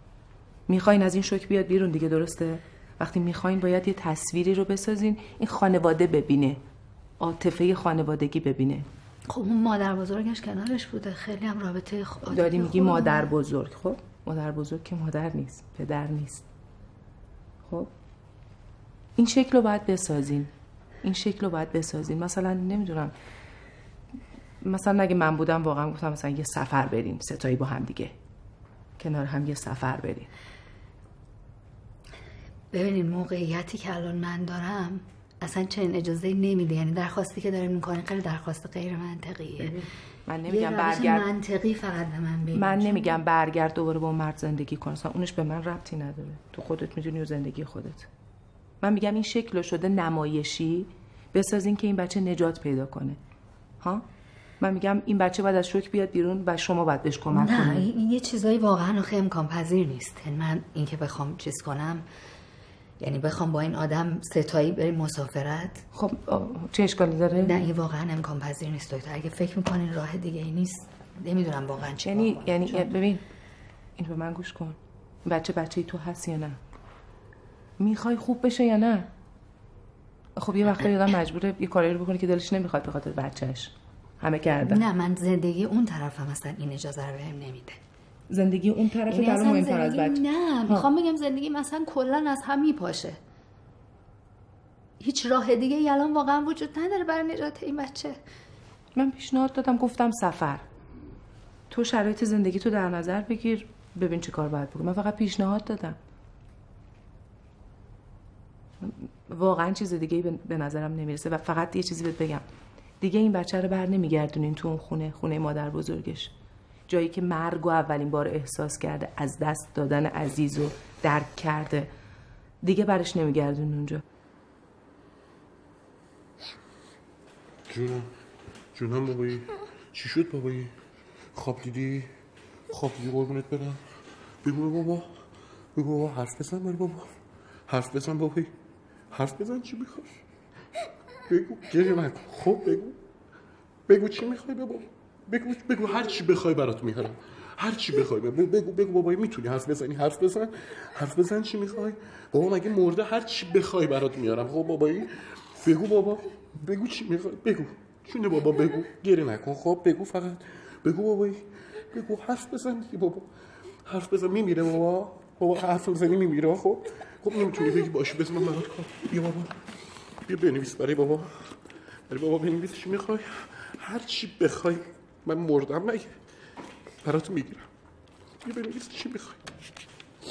می‌خواین از این شوک بیاد بیرون دیگه درسته؟ وقتی می‌خواین باید یه تصویری رو بسازین این خانواده ببینه. عاطفه خانوادگی ببینه. خب اون مادر بزرگش کنارش بوده. خیلی هم رابطه خ- داری میگی مادر. بزرگ. خب مادر بزرگ که مادر نیست پدر نیست. خب این شکل رو باید بسازین. این شکل رو باید بسازین. مثلا نمی‌دونم مثلا اگه من بودم واقعا گفتم مثلا یه سفر بریم ستایی با هم دیگه. کنار هم یه سفر بریم. ببینین موقعیتی که الان من دارم اصلا چنین اجازه نمیده. یعنی درخواستی که داریم می‌کنین خیلی درخواست غیر منطقیه. من نمیگم برگرد منطقی فقط به من بگین. من نمیگم برگرد دوباره با اون مرد زندگی کن. اصلا اونش به من ربطی نداره. تو خودت می‌دونی و زندگی خودت. من میگم این شکل شده نمایشی. بسازین که این بچه نجات پیدا کنه. ها؟ من میگم این بچه باید از شوک بیاد بیرون و شما باید بهش کمک نه این یه چیزایی واقعا آخه امکان پذیر نیست. من اینکه بخوام چیز کنم یعنی بخوام با این آدم ستایی بریم مسافرت. خب چه اشکالی داره؟ نه این واقعا امکان پذیر نیست دکتر. اگه فکر می‌کنین راه دیگه ای نیست نمی‌دونم واقعا چی یعنی. یعنی چون- ببین این به من گوش کن. این بچه بچه تو هست یا نه؟ می‌خوای خوب بشه یا نه؟ خب یه وقتا آدم مجبوره یه کاری رو بکنه که دلش نمی‌خواد به خاطر بچهش همه کردن. نه من زندگی اون طرفم اصلا این اجازه رو بهم نمیده. زندگی اون طرف یعنی در اصلا مهمتر از بچه. نه. می‌خوام بگم زندگی مثلا کلا از هم میپاشه. هیچ راه دیگه الان واقعا وجود نداره برای نجات این بچه. من پیشنهاد دادم گفتم سفر. تو شرایط زندگی تو در نظر بگیر ببین چه کار باید بکنی. من فقط پیشنهاد دادم. واقعا چیز دیگه به نظرم نمی‌رسه و فقط یه چیزی بهت بگم. دیگه این بچه رو بر نمیگردونین تو اون خونه خونه مادر بزرگش. جایی که مرگ و اولین بار احساس کرده از دست دادن عزیز و درک کرده. دیگه برش نمیگردون اونجا. جونم جونم بابایی. چی شد بابایی؟ خواب دیدی؟ خواب دیدی قربونت برم. بگو بابا. بگو بابا حرف بزن بابا. حرف بزن بابایی. حرف بزن چی می‌خوای؟ بگو گریه نکن خب بگو. بگو چی می‌خوای بابا بگو بگو هر چی بخوای برات میارم. هر چی بخوای بگو. بگو بگو بابایی می‌تونی حرف بزنی؟ حرف بزن. حرف بزن چی می‌خوای؟ بابا مگه مرده هر چی بخوای برات میارم. خب بابایی بگو بابا. بگو چی می‌خوای. بگو. چونه بابا بگو. گریه نکن. خب بگو فقط. بگو بابایی. بگو حرف بزن بابا. حرف بزن میمیره بابا. بابا حرف بزنی میمیره. خب خب نمی‌تونی بگی باشه بزن من برات کار بیا بابا. بیا بنویس برای بابا. برای بابا بنویس چی می‌خوای؟ هر چی بخوای من مردم مگه برات می‌گیرم. بیا بنویس چی می‌خوای؟